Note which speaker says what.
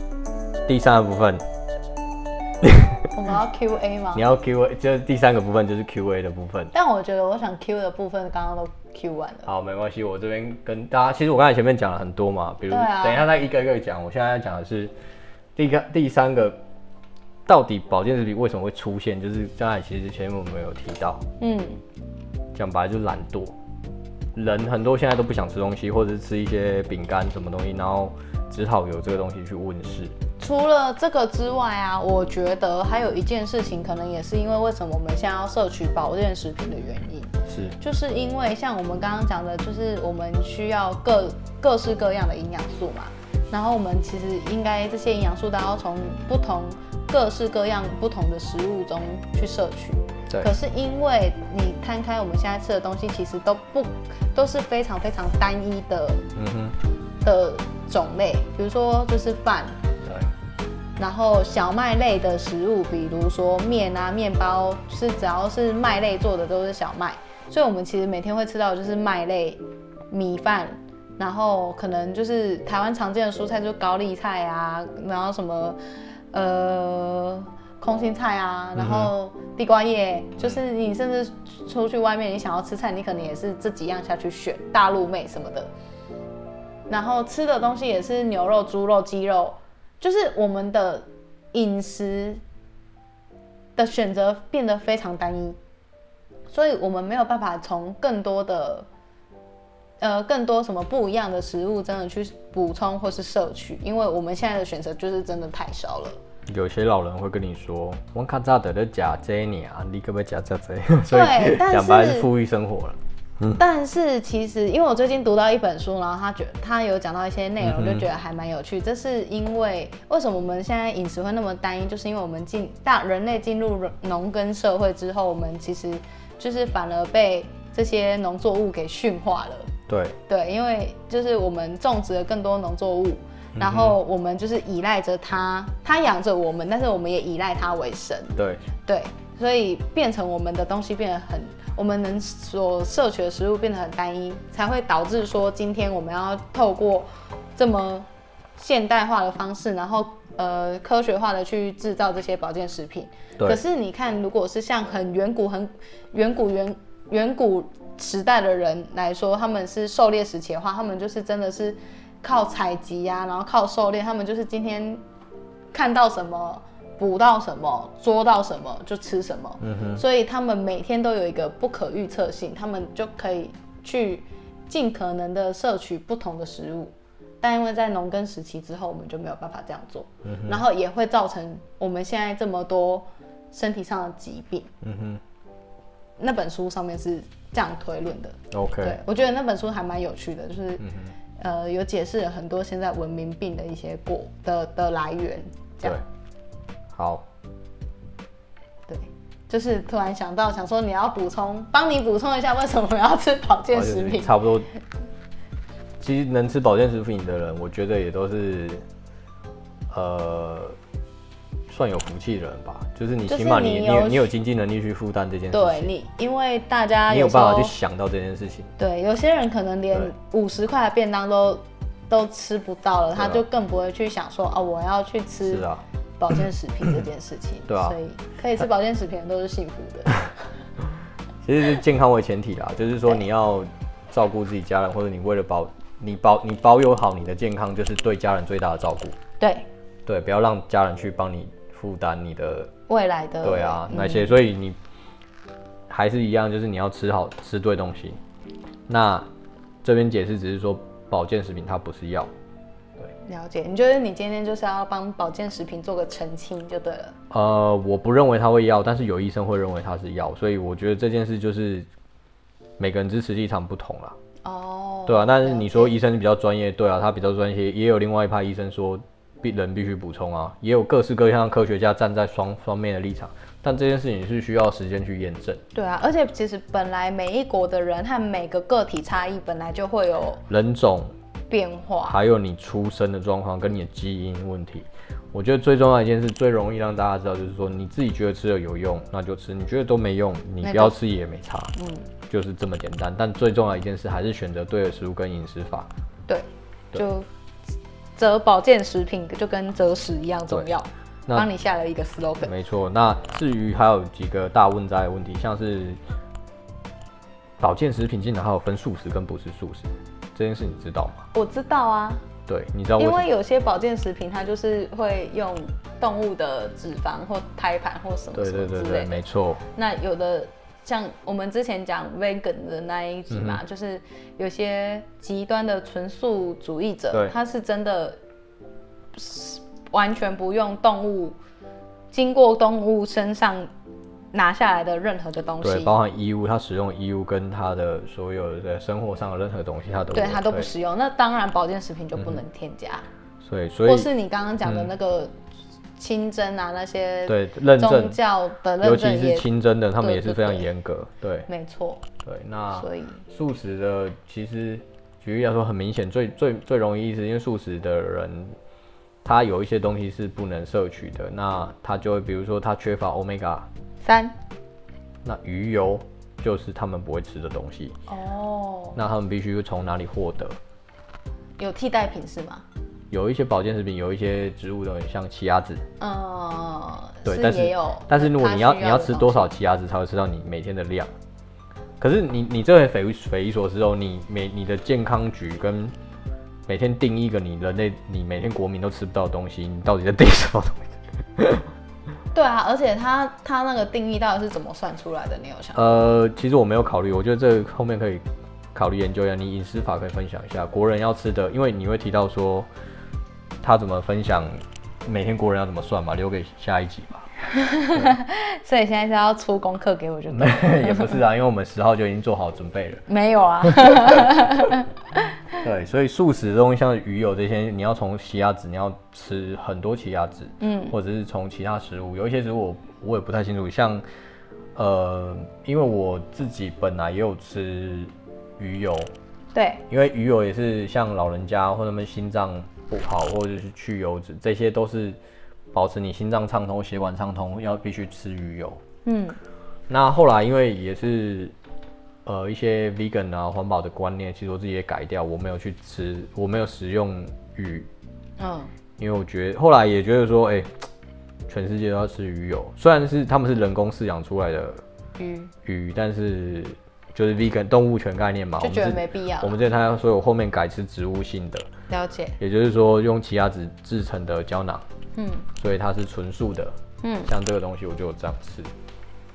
Speaker 1: 第三个部分，
Speaker 2: 我们要 Q A 吗
Speaker 1: 嗯你？要 Q A，就是第三个部分就是 Q A 的部分。
Speaker 2: 但我觉得我想 Q 的部分刚刚都 Q 完了。
Speaker 1: 好，没关系，我这边跟大家，其实我刚才前面讲了很多嘛，比如、
Speaker 2: 对啊
Speaker 1: 等一下再一个一个讲。我现在要讲的是第一个第三个，到底保健食品为什么会出现？就是刚才其实前面我们有提到，
Speaker 2: 嗯，
Speaker 1: 讲白了就是懒惰。人很多现在都不想吃东西，或者是吃一些饼干什么东西，然后只好有这个东西去问世。
Speaker 2: 除了这个之外啊，我觉得还有一件事情，可能也是因为为什么我们现在要摄取保健食品的原因，
Speaker 1: 是，
Speaker 2: 就是因为像我们刚刚讲的，就是我们需要各各式各样的营养素嘛。然后我们其实应该这些营养素都要从不同各式各样不同的食物中去摄取。
Speaker 1: 对
Speaker 2: 可，是因为你摊开我们现在吃的东西，其实都不都是非常非常单一的
Speaker 1: 嗯哼，
Speaker 2: 的种类，比如说就是饭，
Speaker 1: 对，
Speaker 2: 然后小麦类的食物，比如说面啊、面包，是只要是麦类做的都是小麦，所以我们其实每天会吃到的就是麦类米饭，然后可能就是台湾常见的蔬菜就是高丽菜啊，然后什么呃空心菜啊，然后地瓜叶，就是你甚至出去外面你想要吃菜，你可能也是这几样下去选，大陆妹什么的。然后吃的东西也是牛肉、猪肉、鸡肉，就是我们的饮食的选择变得非常单一，所以我们没有办法从更多的呃更多什么不一样的食物真的去补充或是摄取，因为我们现在的选择就是真的太少了。
Speaker 1: 有些老人会跟你说，我看早的在假这你啊，你可不可以假这这？ 所以
Speaker 2: 对但是
Speaker 1: 讲白了是富裕生活了。
Speaker 2: 但是其实，因为我最近读到一本书，然后他觉他有讲到一些内容，就觉得还蛮有趣。这是因为为什么我们现在饮食会那么单一，就是因为我们进大人类进入农耕社会之后，我们其实就是反而被这些农作物给驯化了。
Speaker 1: 对，
Speaker 2: 对，因为就是我们种植了更多农作物，然后我们就是依赖着它，它养着我们，但是我们也依赖它为生。
Speaker 1: 对，
Speaker 2: 对，所以变成我们的东西变得很，我们能所摄取的食物变得很单一，才会导致说今天我们要透过这么现代化的方式，然后呃科学化的去制造这些保健食品。
Speaker 1: 对
Speaker 2: 可是你看，如果是像很远古、很远古、远远古时代的人来说，他们是狩猎时期的话，他们就是真的是靠采集呀、然后靠狩猎，他们就是今天看到什么。捕到什么，捉到什么就吃什么，
Speaker 1: 嗯
Speaker 2: 所以他们每天都有一个不可预测性，他们就可以去尽可能的摄取不同的食物。但因为在农耕时期之后，我们就没有办法这样做，然后也会造成我们现在这么多身体上的疾病。
Speaker 1: 嗯
Speaker 2: 那本书上面是这样推论的。
Speaker 1: 哼，OK，
Speaker 2: 对，我觉得那本书还蛮有趣的，就是、呃有解释了很多现在文明病的一些过的的来源。这
Speaker 1: 对
Speaker 2: 样，
Speaker 1: 好，
Speaker 2: 对，就是突然想到，想说你要补充，帮你补充一下为什么要吃保健
Speaker 1: 保健
Speaker 2: 食
Speaker 1: 食品
Speaker 2: 品。
Speaker 1: 差不多。其实能吃保健食品的人，我觉得也都是，呃，算有福气的人吧。就是你
Speaker 2: 就是
Speaker 1: 起码你
Speaker 2: 你
Speaker 1: 你
Speaker 2: 有
Speaker 1: 有你有经济能力去负担这件事
Speaker 2: 对
Speaker 1: 情，
Speaker 2: 你，因为大家
Speaker 1: 你有办法
Speaker 2: 时
Speaker 1: 去
Speaker 2: 候
Speaker 1: 想到这件事情。
Speaker 2: 对，有些人可能连
Speaker 1: 对
Speaker 2: 五十块的便当都都吃不到
Speaker 1: 对
Speaker 2: 了，
Speaker 1: 啊
Speaker 2: 他就更不会去想说哦，我要去吃
Speaker 1: 是啊，
Speaker 2: 保健食品这件事情。
Speaker 1: 对啊
Speaker 2: 所以可以吃保健食品的都是幸福 的。
Speaker 1: 其实是健康为前提啦，就是说
Speaker 2: 对
Speaker 1: 你要照顾自己家人，或者你为了保你保你保有好你的健康，就是对家人最大的照顾。
Speaker 2: 对，
Speaker 1: 对，不要让家人去帮你负担你的
Speaker 2: 未来的
Speaker 1: 对啊，
Speaker 2: 嗯
Speaker 1: 那些，所以你还是一样，就是你要吃好吃对东西。那这边解释只是说保健食品它不是药，
Speaker 2: 嗯了解。你觉得你今天就是要帮保健食品做个澄清就对了。
Speaker 1: 呃，我不认为它会药，但是有医生会认为它是药，所以我觉得这件事就是每个人支持立场不同啦，
Speaker 2: 哦，
Speaker 1: 对啊。但是你说
Speaker 2: 了解
Speaker 1: 医生比较专业，对啊，他比较专业，也有另外一派医生说必人必须补充啊，也有各式各样的科学家站在双方面的立场，但这件事情是需要时间去验证。
Speaker 2: 对啊，而且其实本来每一国的人和每个个体差异本来就会有
Speaker 1: 人种
Speaker 2: 变化。
Speaker 1: 还有你出生的状况跟你的基因问题。我觉得最重要的一件事，最容易让大家知道，就是说你自己觉得吃了有用，那就吃；你觉得都没用，你
Speaker 2: 那
Speaker 1: 不要
Speaker 2: 就
Speaker 1: 吃也没差，
Speaker 2: 嗯，
Speaker 1: 就是这么简单。但最重要的一件事，还是选择对的食物跟饮食法。
Speaker 2: 对，
Speaker 1: 对
Speaker 2: 就择保健食品就跟择食一样重要。
Speaker 1: 那
Speaker 2: 帮你下了一个 slogan，
Speaker 1: 没错，那至于还有几个大问在的问题，像是保健食品竟然还有分素食跟不是素食，这件事你知道吗？
Speaker 2: 我知道啊，
Speaker 1: 对，你知道为什
Speaker 2: 因
Speaker 1: 么
Speaker 2: 为？有些保健食品它就是会用动物的脂肪或胎盘或什么
Speaker 1: 对
Speaker 2: 什
Speaker 1: 对
Speaker 2: 么之
Speaker 1: 对
Speaker 2: 类
Speaker 1: 对，
Speaker 2: 的。
Speaker 1: 没错，
Speaker 2: 那有的像我们之前讲 vegan 的那一集
Speaker 1: 嗯
Speaker 2: 嘛，就是有些极端的纯素主义者
Speaker 1: 对，
Speaker 2: 他是真的完全不用动物经过动物身上拿下来的任何的东
Speaker 1: 对，
Speaker 2: 西，
Speaker 1: 包含衣物，他使用的衣物跟他的所有的生活上的任何东西，他都
Speaker 2: 对
Speaker 1: 有
Speaker 2: 他都不。使用。那当然保健食品就不能添加，
Speaker 1: 所以，嗯所
Speaker 2: 或
Speaker 1: 以
Speaker 2: 是你刚刚讲的那个清真啊那些
Speaker 1: 对认
Speaker 2: 宗
Speaker 1: 证，
Speaker 2: 教的
Speaker 1: 尤
Speaker 2: 认
Speaker 1: 其
Speaker 2: 证
Speaker 1: 是
Speaker 2: 也
Speaker 1: 清真的，他们
Speaker 2: 对
Speaker 1: 也是
Speaker 2: 对
Speaker 1: 非常
Speaker 2: 对
Speaker 1: 严格。对
Speaker 2: 没错，
Speaker 1: 对，那
Speaker 2: 所以
Speaker 1: 素食的其实举例来说，很明显，最最最容易意思，因为素食的人，他有一些东西是不能摄取的，那他就会比如说他缺乏 omega，
Speaker 2: 三
Speaker 1: 那鱼油就是他们不会吃的东西，
Speaker 2: 哦，
Speaker 1: 那他们必须从哪里获得？
Speaker 2: 有替代品是吗？
Speaker 1: 有一些保健食品，有一些植物的像奇亚籽，
Speaker 2: 呃，
Speaker 1: 对，
Speaker 2: 是
Speaker 1: 但
Speaker 2: 也
Speaker 1: 是
Speaker 2: 有
Speaker 1: 但是如果
Speaker 2: 它
Speaker 1: 你要
Speaker 2: 需
Speaker 1: 你要
Speaker 2: 的
Speaker 1: 吃
Speaker 2: 东
Speaker 1: 多
Speaker 2: 西？
Speaker 1: 少奇亚籽才会吃到你每天的量？可是你你这很匪夷匪夷所思哦，你每你的健康局跟每天定一个你人类你每天国民都吃不到的东西，你到底在定什么东西？
Speaker 2: 对啊，而且它它那个定义到底是怎么算出来的？你有想？
Speaker 1: 呃，其实我没有考虑，我觉得这后面可以考虑研究一下。你饮食法可以分享一下国人要吃的，因为你会提到说他怎么分享每天国人要怎么算嘛，留给下一集吧。
Speaker 2: 所以现在是要出功课给我就对了，
Speaker 1: 也不是啊，因为我们十号就已经做好准备了。
Speaker 2: 没有 啊？
Speaker 1: 对，所以素食的东西，像鱼油这些，你要从奇亚籽，你要吃很多奇亚籽，
Speaker 2: 嗯，
Speaker 1: 或者是从其他食物，有一些食物我我也不太清楚，像呃，因为我自己本来也有吃鱼油，
Speaker 2: 对，
Speaker 1: 因为鱼油也是像老人家或他们心脏不好，或者是去油脂，这些都是保持你心脏畅通、血管畅通，要必须吃鱼油。
Speaker 2: 嗯，
Speaker 1: 那后来因为也是呃一些 vegan 啊环保的观念，其实我自己也改掉，我没有去吃，我没有食用鱼，
Speaker 2: 嗯，
Speaker 1: 因为我觉得后来也觉得说，哎、全世界都要吃鱼油，虽然是他们是人工饲养出来的
Speaker 2: 鱼
Speaker 1: 鱼，但是就是 vegan 动物权概念嘛，我
Speaker 2: 就
Speaker 1: 们
Speaker 2: 觉得
Speaker 1: 是
Speaker 2: 没必要
Speaker 1: 我们之前他要说我后面改吃植物性的，
Speaker 2: 了解，
Speaker 1: 也就是说用奇亚籽制成的胶囊，
Speaker 2: 嗯
Speaker 1: 所以它是纯素的，
Speaker 2: 嗯，
Speaker 1: 像这个东西我就有这样吃。